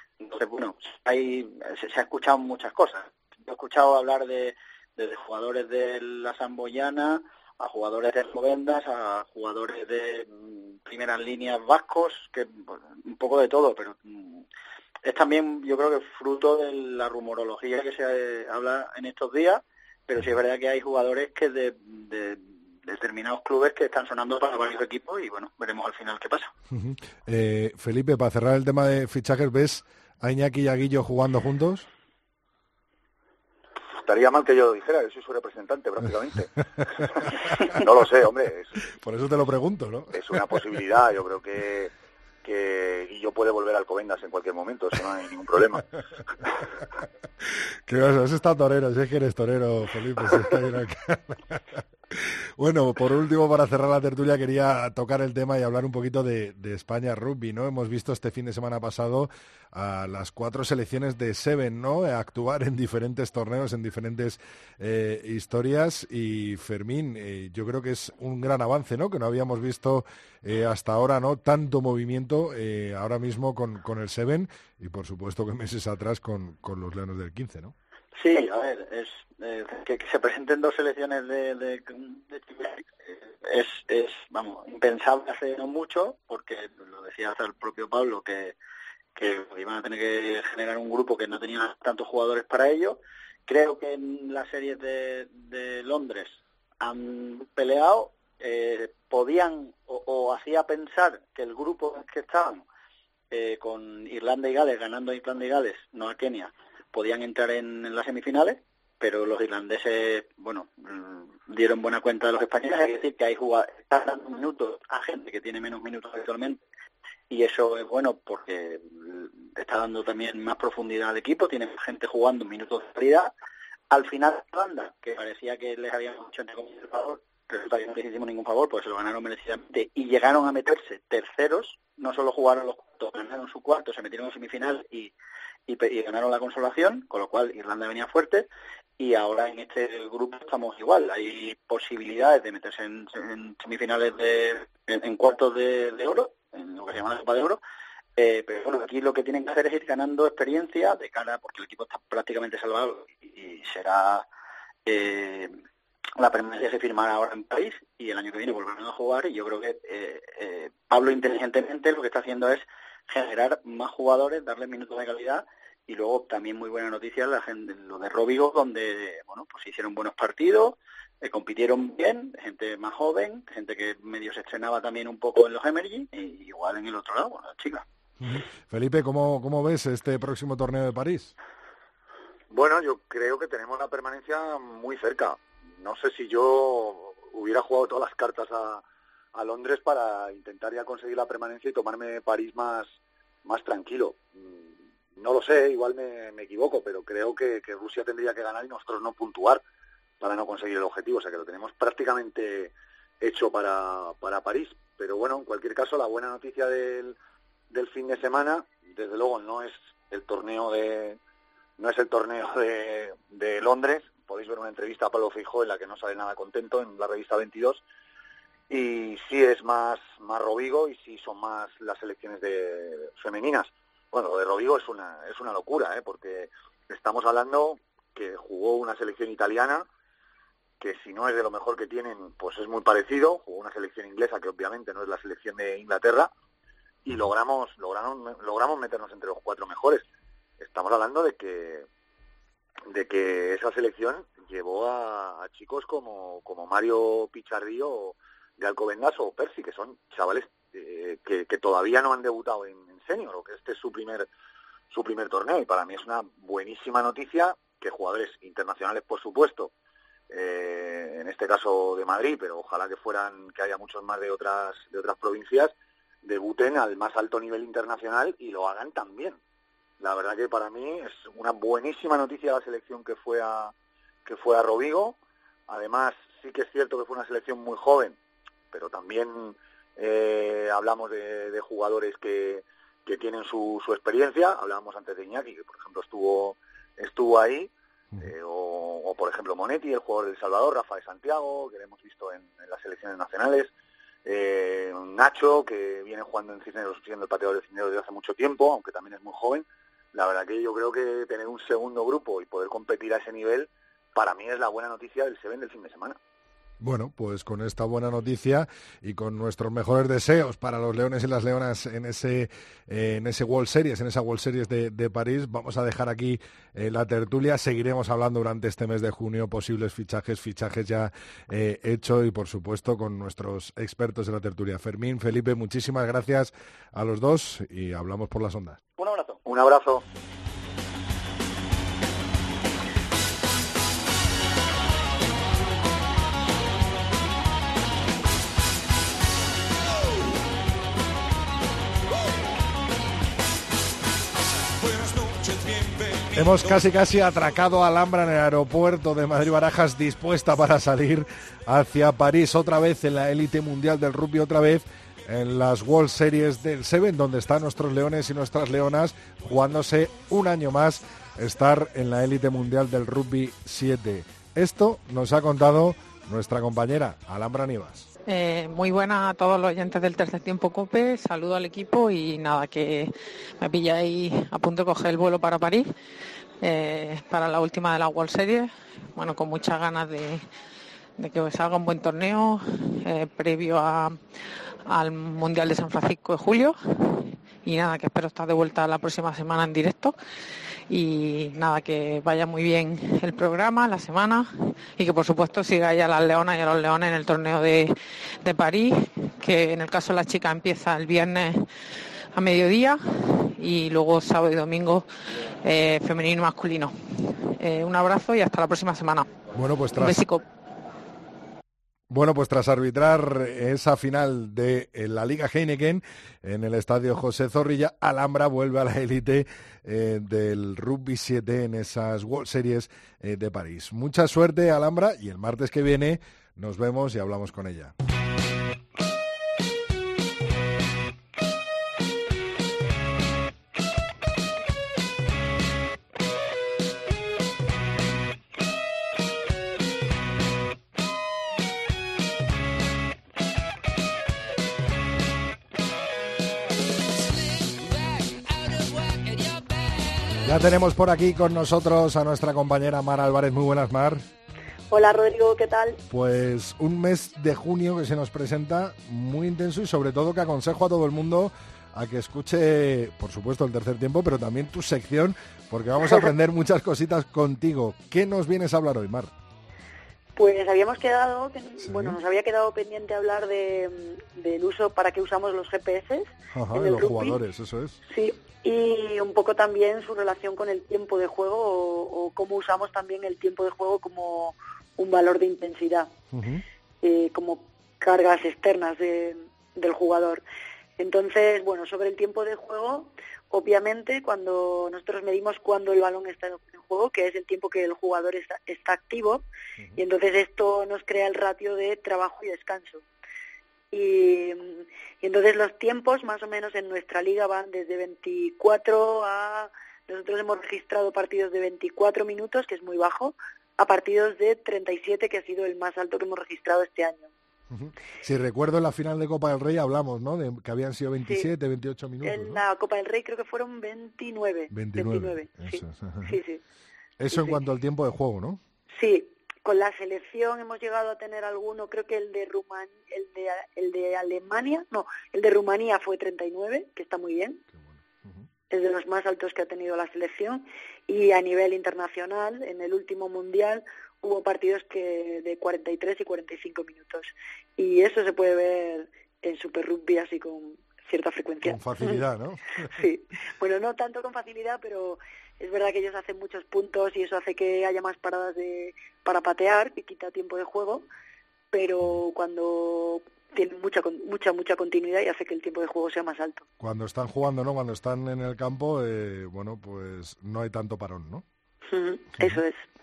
Entonces, bueno, hay, se, se ha escuchado muchas cosas. Yo he escuchado hablar de, de jugadores de la Samboyana, a jugadores de Escobendas, a jugadores de primeras líneas vascos, que un poco de todo, pero es también yo creo que fruto de la rumorología que se habla en estos días, pero sí es verdad que hay jugadores que de, de determinados clubes que están sonando para varios equipos y bueno, veremos al final qué pasa. Eh, Felipe, para cerrar el tema de fichajes, ¿ves a Iñaki y a Guillo jugando juntos? Estaría mal que yo lo dijera, yo soy su representante prácticamente. no lo sé, hombre. Es, Por eso te lo pregunto, ¿no? Es una posibilidad, yo creo que que Guillo puede volver al Covendas en cualquier momento, eso no hay ningún problema. ¿Qué vas? Has estado torero, si es que eres torero, Felipe. Si es que hay acá. Bueno, por último, para cerrar la tertulia, quería tocar el tema y hablar un poquito de, España Rugby, ¿no? Hemos visto este fin de semana pasado a las cuatro selecciones de Seven, ¿no? Actuar en diferentes torneos, en diferentes eh, historias. Y Fermín, eh, yo creo que es un gran avance, ¿no? Que no habíamos visto eh, hasta ahora, ¿no? Tanto movimiento eh, ahora mismo con, con el Seven y, por supuesto, que meses atrás con, con los Leones del 15, ¿no? Sí, a ver, es eh, que, que, se presenten dos selecciones de, de, de es, es, vamos, impensable hace no mucho, porque lo decía hasta el propio Pablo, que, que iban a tener que generar un grupo que no tenía tantos jugadores para ello. Creo que en las series de, de Londres han peleado, eh, podían o, o hacía pensar que el grupo en que estaban, eh, con Irlanda y Gales, ganando a Irlanda y Gales, no a Kenia, podían entrar en, las semifinales, pero los irlandeses, bueno, mm, dieron buena cuenta de los españoles. Es decir, que hay jugadores, están dando minutos a gente que tiene menos minutos actualmente y eso es bueno porque está dando también más profundidad al equipo, tiene gente jugando minutos de calidad. Al final, banda, que parecía que les habíamos hecho entre el favor, resulta que no les hicimos ningún favor, pues se lo ganaron merecidamente y llegaron a meterse terceros, no solo jugaron los cuartos, ganaron su cuarto, se metieron en semifinal y, y, ganaron la consolación, con lo cual Irlanda venía fuerte. Y ahora en este grupo estamos igual, hay posibilidades de meterse en, semifinales de, en, cuartos de oro en lo que se llama la Copa de Oro. Eh, pero bueno, aquí lo que tienen que hacer es ir ganando experiencia de cara, porque el equipo está prácticamente salvado y, será eh, la permanencia se firmará ahora en París y el año que viene volverán a jugar y yo creo que eh, Pablo inteligentemente lo que está haciendo es generar más jugadores, darles minutos de calidad y luego también muy buena noticia la gente, lo de Robigo donde bueno pues hicieron buenos partidos eh, compitieron bien, gente más joven, gente que medio se estrenaba también un poco en los Emergy, y igual en el otro lado, bueno, chicas. Felipe, ¿cómo, ¿cómo ves este próximo torneo de París? Bueno, yo creo que tenemos la permanencia muy cerca. No sé si yo hubiera jugado todas las cartas a, Londres para intentar ya conseguir la permanencia y tomarme París más, más tranquilo. Mm, no lo sé, igual me, equivoco, pero creo que, Rusia tendría que ganar y nosotros no puntuar para no conseguir el objetivo, o sea que lo tenemos prácticamente hecho para, para París. Pero bueno, en cualquier caso, la buena noticia del, del fin de semana, desde luego no es el torneo de no es el torneo de Londres, podéis ver una entrevista a Pablo Fijó en la que no sale nada contento en la revista 22 y sí es más más Rovigo y sí son más las selecciones de femeninas. Bueno, lo de Rovigo es una es una locura, ¿eh? porque estamos hablando que jugó una selección italiana que si no es de lo mejor que tienen, pues es muy parecido. Jugó una selección inglesa que obviamente no es la selección de Inglaterra y logramos logramos logramos meternos entre los cuatro mejores. Estamos hablando de que de que esa selección llevó a, chicos como, como Mario Picharrillo de Alcobendas o Percy, que son chavales eh, que, todavía no han debutado en, en senior o que este es su primer su primer torneo y para mí es una buenísima noticia que jugadores internacionales por supuesto eh, en este caso de Madrid, pero ojalá que fueran, que haya muchos más de otras, de otras provincias, debuten al más alto nivel internacional y lo hagan también. La verdad que para mí es una buenísima noticia la selección que fue a, que fue a Rovigo. Además, sí que es cierto que fue una selección muy joven, pero también eh, hablamos de, jugadores que, que tienen su, su experiencia. Hablábamos antes de Iñaki, que por ejemplo estuvo, estuvo ahí. Eh, o, por ejemplo Monetti, el jugador del Salvador, Rafa de Santiago, que lo hemos visto en, las selecciones nacionales, eh, Nacho, que viene jugando en Cisneros, siendo el pateador de Cisneros desde hace mucho tiempo, aunque también es muy joven. La verdad que yo creo que tener un segundo grupo y poder competir a ese nivel, para mí es la buena noticia del Seven del fin de semana. Bueno, pues con esta buena noticia y con nuestros mejores deseos para los leones y las leonas en ese, eh, en ese World Series, en esa World Series de, París, vamos a dejar aquí eh, la tertulia. Seguiremos hablando durante este mes de junio posibles fichajes, fichajes ya eh, hechos y por supuesto con nuestros expertos de la tertulia. Fermín, Felipe, muchísimas gracias a los dos y hablamos por las ondas. Un abrazo. Hemos casi casi atracado a Alhambra en el aeropuerto de Madrid Barajas dispuesta para salir hacia París otra vez en la élite mundial del rugby otra vez en las World Series del Seven donde están nuestros leones y nuestras leonas jugándose un año más estar en la élite mundial del rugby 7. Esto nos ha contado nuestra compañera Alhambra Nivas. Eh, muy buena a todos los oyentes del tercer tiempo COPE, saludo al equipo y nada, que me pilláis a punto de coger el vuelo para París, eh, para la última de la World Series, bueno, con muchas ganas de, que salga un buen torneo eh, previo al Mundial de San Francisco de julio y nada, que espero estar de vuelta la próxima semana en directo y nada, que vaya muy bien el programa, la semana y que por supuesto sigáis a las leonas y a los leones en el torneo de, de París, que en el caso de la chica empieza el viernes a mediodía y luego sábado y domingo eh, femenino y masculino. Eh, un abrazo y hasta la próxima semana. Bueno, pues tras. Bueno, pues tras arbitrar esa final de eh, la Liga Heineken en el estadio José Zorrilla, Alhambra vuelve a la élite eh, del Rugby 7 en esas World Series eh, de París. Mucha suerte, Alhambra, y el martes que viene nos vemos y hablamos con ella. Tenemos por aquí con nosotros a nuestra compañera Mar Álvarez. Muy buenas, Mar. Hola Rodrigo, ¿qué tal? Pues un mes de junio que se nos presenta muy intenso y sobre todo que aconsejo a todo el mundo a que escuche, por supuesto, el tercer tiempo, pero también tu sección, porque vamos a aprender muchas cositas contigo. ¿Qué nos vienes a hablar hoy, Mar? Pues habíamos quedado, que- bueno, nos había quedado pendiente hablar de, del uso, para qué usamos los GPS. Ajá, en de el los rugby. jugadores, eso es. Sí, y un poco también su relación con el tiempo de juego o, o cómo usamos también el tiempo de juego como un valor de intensidad, eh, como cargas externas de- del jugador. Entonces, bueno, sobre el tiempo de juego, obviamente cuando nosotros medimos cuándo el balón está en juego, que es el tiempo que el jugador está, está activo, y entonces esto nos crea el ratio de trabajo y descanso. Y, y entonces los tiempos más o menos en nuestra liga van desde 24 a... Nosotros hemos registrado partidos de 24 minutos, que es muy bajo, a partidos de 37, que ha sido el más alto que hemos registrado este año. Si recuerdo en la final de Copa del Rey hablamos, ¿no? De que habían sido 27, 28 minutos. En ¿no? la Copa del Rey creo que fueron 29. 29. sí. eso sí, sí. Sí, en sí. cuanto al tiempo de juego, ¿no? Sí, con la selección hemos llegado a tener alguno, creo que el de Ruman, el de el de Alemania, no, el de Rumanía fue 39, que está muy bien. Es de los más altos que ha tenido la selección y a nivel internacional, en el último mundial hubo partidos que de 43 y 45 minutos y eso se puede ver en Super Rugby así con cierta frecuencia. Con facilidad, ¿no? Sí, bueno, no tanto con facilidad, pero es verdad que ellos hacen muchos puntos y eso hace que haya más paradas de, para patear, que quita tiempo de juego, pero cuando tienen mucha, mucha, mucha continuidad y hace que el tiempo de juego sea más alto. Cuando están jugando, ¿no? Cuando están en el campo, eh, bueno, pues no hay tanto parón, ¿no? Eso es.